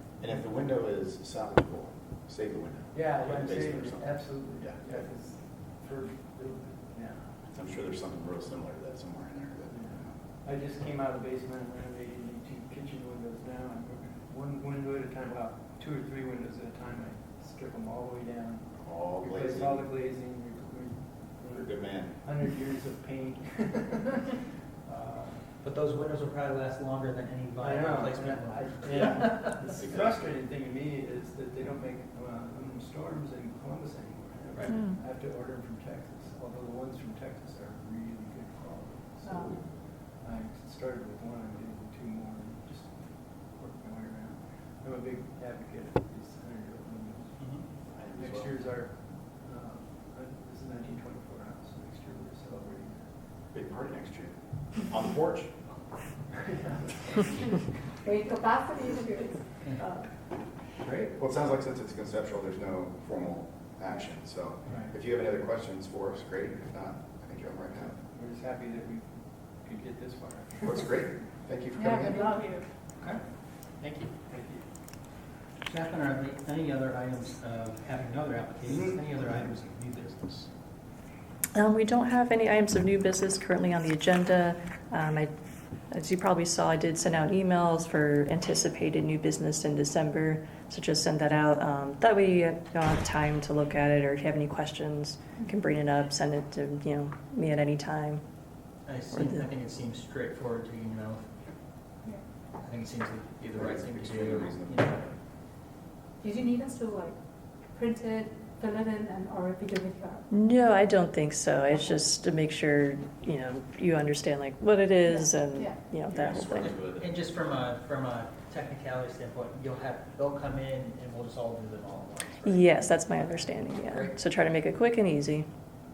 And if the window is salvageable, save the window. Yeah, Like yeah, I'm basement saying, or something. absolutely, yeah, Yeah. 'cause for, yeah. I'm sure there's something real similar to that somewhere in there, but I just came out of the basement and renovated the two kitchen windows now, and one window at a time, about two or three windows at a time, I strip them all the way down. all Replace glazing. all the glazing, You're a re- re- good man. hundred years of paint. Uh, But those windows will probably last longer than any I vinyl know. replacement and will. I- Yeah. The Exactly. frustrating thing to me is that they don't make uh, aluminum storms in Columbus Right. anymore. Mm-hmm. Um, Mm. I have to order them from Texas, although the ones from Texas are really good quality. Oh. So I started with one, I'm getting two more, and just work my way around. I'm a big advocate of these hundred-year-old windows. Mhm. I am as Next well. year's our, uh, this is nineteen twenty-four house, so next year we're celebrating that. Big party next year. On the porch. Great capacity issues. Uh, Great. Well, it sounds like since it's conceptual, there's no formal action. So Right. if you have any other questions for us, great. If not, I think you're on right now. We're just happy that we could get this far. Well, it's great. Thank you for Yeah, coming good in. luck. Okay, thank you. Thank you. Chaplain, are there any other items, uh, having other applications, any other items of new business? Um, We don't have any items of new business currently on the agenda. Um, I- As you probably saw, I did send out emails for anticipated new business in December, so just send that out. Um, That way you don't have time to look at it, or if you have any questions, you can bring it up, send it to, you know, me at any time. I seem, I think it seems straightforward to, you know, yeah. I think it seems to be the right thing to do. Extremely reasonable. you know. Did you need us to like print it, fill it in, and or if you do it yourself? No, I don't think so. It's just to make sure, you know, you understand like what it is and, Yeah. you know, that whole thing. And just from a, from a technicality standpoint, you'll have, they'll come in and we'll just all do them all at once, right? Yes, that's my understanding, yeah. Great. So try to make it quick and easy.